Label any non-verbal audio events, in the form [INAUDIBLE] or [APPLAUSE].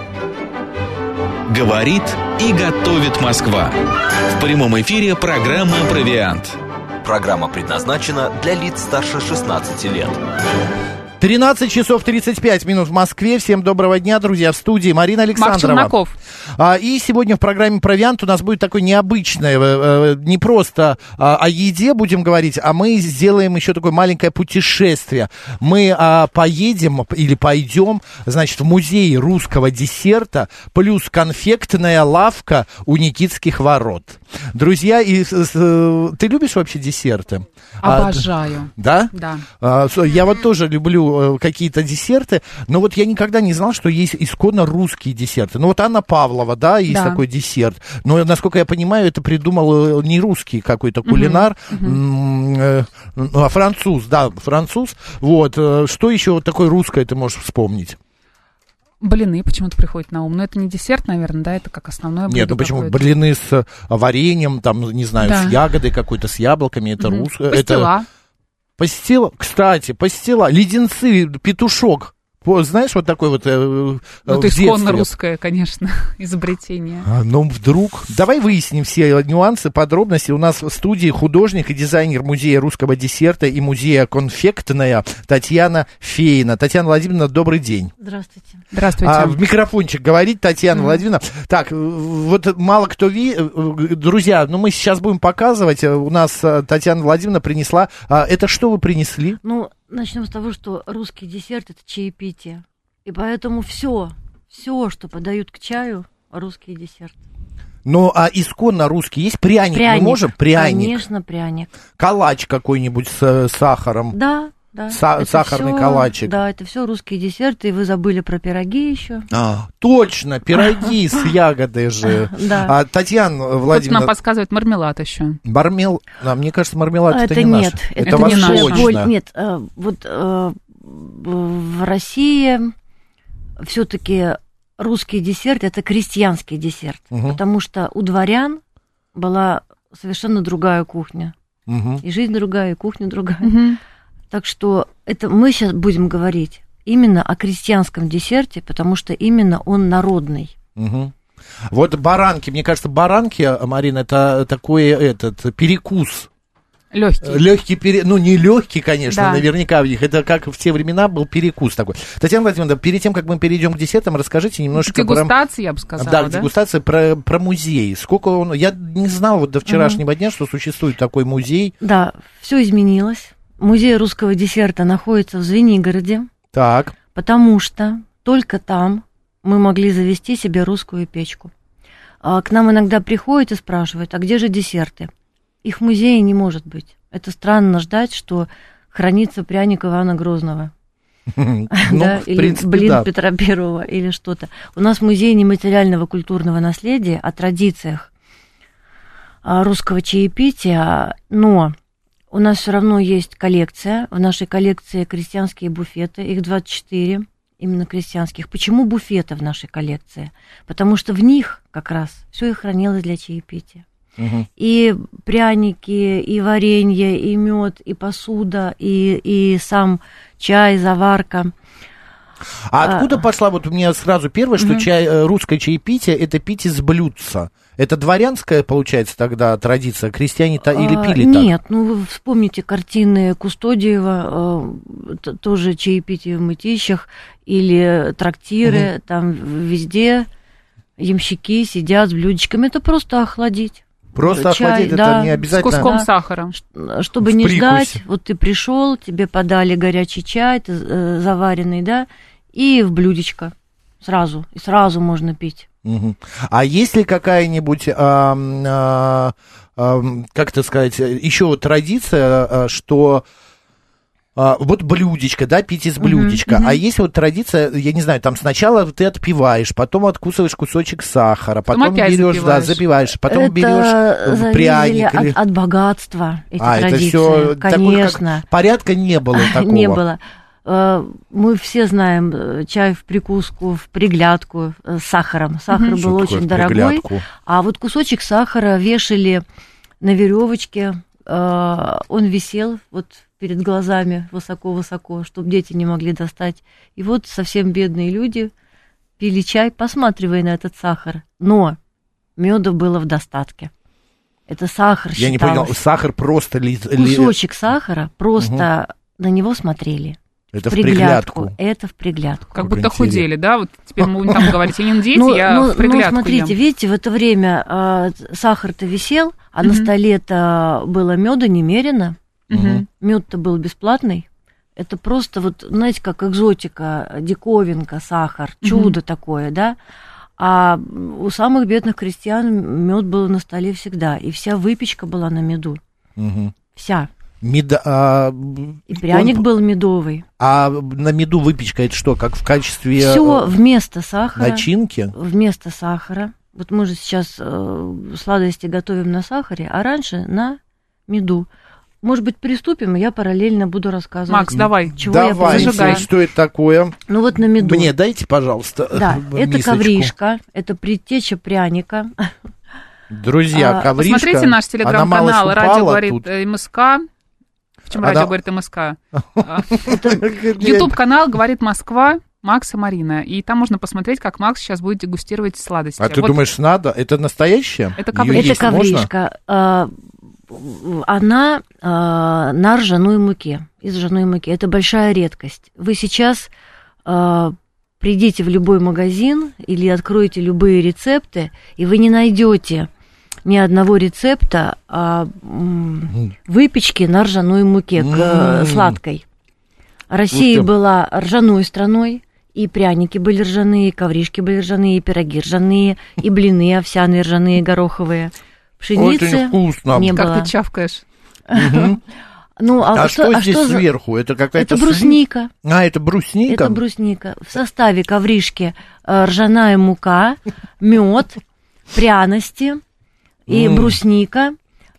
Говорит и готовит Москва. В прямом эфире программа «Провиант». Программа предназначена для лиц старше 16 лет. 13 часов 35 минут в Москве. Всем доброго дня, друзья, в студии Марина Александрова. Челноков. А, и сегодня в программе «Провиант» у нас будет такое необычное, э, э, не просто а, о еде будем говорить, а мы сделаем еще такое маленькое путешествие. Мы а, поедем или пойдем, значит, в музей русского десерта плюс конфектная лавка у Никитских ворот. Друзья, и, с- с- э, ты любишь вообще десерты? А, Обожаю. да? Да. А, со- Я вот тоже люблю э, какие-то десерты, но вот я никогда не знал, что есть исконно русские десерты. Ну вот Анна Павлова, да, есть Да. такой десерт. Но, насколько я понимаю, это придумал э, не русский какой-то кулинар, м, э, ну, а француз, да, француз. Вот, э, что еще вот такое русское ты можешь вспомнить? Блины почему-то приходят на ум. Но это не десерт, наверное, да? Это как основное А, блюдо Нет, ну почему какое-то. блины с э, вареньем, там, не знаю, Да. с ягодой какой-то, с яблоками, это Мгм. русское. это- Пастила. Постила, кстати, постила, леденцы, петушок. Во, Знаешь, вот такой вот э, э, Ну, в это исконно детстве. русское, конечно, [LAUGHS] изобретение. А, Ну, вдруг. Давай выясним все нюансы, подробности. У нас в студии художник и дизайнер музея русского десерта и музея конфектная Татьяна Фейна. Татьяна Владимировна, добрый день. Здравствуйте. Здравствуйте. А, в микрофончик говорит Татьяна Владимировна. Так, э, вот мало кто ви, э, э, друзья, ну мы сейчас будем показывать. Э, У нас э, Татьяна Владимировна принесла. а, это что вы принесли? Ну, начнем с того, что русский десерт это чаепитие. И поэтому все, все, что подают к чаю, русский десерт. Ну, а исконно русский есть пряник? Мы можем пряник, Конечно, пряник. калач какой-нибудь с э, сахаром. Да, да. Са- это сахарный всё- калачик. Да, это все русские десерты, и вы забыли про пироги еще. А, точно, пироги [LAUGHS] с ягодой же. Да. А, Татьяна Кто-то нам Владимировна, подсказывает мармелад еще. мармел, а, мне кажется, мармелад это, не нет, наше. это, Это не не наша наше. восточное. боль. Нет, э, вот э, в России все-таки русский десерт это крестьянский десерт, Мгм, потому что у дворян была совершенно другая кухня. мгм. И жизнь другая, и кухня другая. Так что это мы сейчас будем говорить именно о крестьянском десерте, потому что именно он народный. Мгм. Вот баранки, мне кажется, баранки, а, Марина, это такой этот перекус. Легкий. Легкий пере... ну не легкий, конечно, Да. наверняка в них. Это как в те времена был перекус такой. Татьяна Владимировна, перед тем, как мы перейдем к десертам, расскажите немножечко про... Дегустация, я бы сказала, да, да? дегустация про, про музей. Сколько он. Я не знал вот до вчерашнего дня, что существует такой музей. Да, все изменилось. Музей русского десерта находится в Звенигороде, Так. [LAUGHS] потому что только там мы могли завести себе русскую печку. А К нам иногда приходят и спрашивают, а где же десерты? Их в музее не может быть. Это странно ждать, что хранится пряник Ивана Грозного. Ну, [LAUGHS] да, в или принципе, блин да. Петра Первого, или что-то. У нас музей нематериального культурного наследия о традициях а, русского чаепития, но у нас все равно есть коллекция. В нашей коллекции крестьянские буфеты, их 24, именно крестьянских. Почему буфеты в нашей коллекции? Потому что в них как раз все и хранилось для чаепития Мгм. и пряники, и варенье, и мед, и посуда, и, и сам чай, заварка. А А. откуда пошла? Вот у меня сразу первое, что Мгм. чай, э, русское чаепитие это пить из блюдца. Это дворянская, получается, тогда традиция? Крестьяне то или А, пили так? Нет, ну вы вспомните картины Кустодиева, э, т- тоже чаепитие в мытищах, или трактиры, там везде ямщики сидят с блюдечками. Это просто охладить. Просто чай, охладить это да. не С обязательно. куском Да. сахара. Ш- Чтобы В не прикусе. ждать, вот ты пришел, тебе подали горячий чай, ты, э, заваренный, да, и в блюдечко сразу, и сразу можно пить. Мгм. А есть ли какая-нибудь, ам, а, ам, как это сказать, еще вот традиция, а, что а, вот блюдечко, да, пить из блюдечка. А есть вот традиция, я не знаю, там сначала ты отпиваешь, потом откусываешь кусочек сахара, потом, опять берешь, да, запиваешь. запиваешь, потом Это берешь э, зависели пряник. от, или- от богатства эти а, это традиции, все конечно, порядка не было такого. [LAUGHS] не было. Э, Мы все знаем э, чай в прикуску, в приглядку э, с сахаром. Сахар Что был такое в очень дорогой, приглядку? а вот кусочек сахара вешали на веревочке, он Э, висел вот перед глазами высоко-высоко, чтобы дети не могли достать. И вот совсем бедные люди пили чай, посматривая на этот сахар. Но меда было в достатке. Это сахар Я не считалось. понял, сахар просто... Ли, ли- Кусочек сахара, просто на него смотрели. это в приглядку. Это в приглядку. Как Как будто интересно. худели, да? Вот теперь мы [LAUGHS] будем там говорить, я не Ну, дети, ну, я ну, в приглядку смотрите, ем. видите, в это время а, сахар-то висел, а на Мгм. столе-то было меда немерено. Мгм. Мед-то был бесплатный. Это просто вот, знаете, как экзотика, диковинка, сахар, Мгм. чудо такое, да. А у самых бедных крестьян мед был на столе всегда, и вся выпечка была на меду, Мгм. вся. Меда- а, И пряник был медовый. а на меду выпечка это что, как в качестве Все э, а вместо сахара. начинки? вместо сахара. Вот мы же сейчас э, сладости готовим на сахаре, а раньше на меду. Может быть, приступим, и я параллельно буду рассказывать. ну, Макс, давай. чего я Давайте, зажигай. зажигаю. что это такое? Ну вот на меду. Мне дайте, пожалуйста, да, это [LAUGHS] мисочку. ковришка, это предтеча пряника. Друзья, А, ковришка, Посмотрите наш она мало телеграм-канал «Радио ступала говорит тут. э, МСК». В чем Она- радио говорит МСК? А, [LAUGHS] Ютуб-канал «Говорит Москва». Макс и Марина. И там можно посмотреть, как Макс сейчас будет дегустировать сладости. А ты Вот думаешь, надо? Это настоящее? Это коври- Её это есть можно? ковришка. А, Она а, на ржаной муке, из ржаной муки. Это большая редкость. Вы сейчас а, придите в любой магазин или откроете любые рецепты, и вы не найдете ни одного рецепта а, м, выпечки на ржаной муке к э, М. сладкой. Россия Ух ты. была ржаной страной, и пряники были ржаные, и ковришки были ржаные, и пироги ржаные, и блины овсяные ржаные, гороховые, Ой, это пшеницы. вкусно. не Как было. ты чавкаешь? Мгм. Ну, А, что, а здесь что за- сверху? Это какая-то... Это сли- брусника. А, это брусника? Это брусника. В составе ковришки э, ржаная мука, мед, пряности и М. брусника.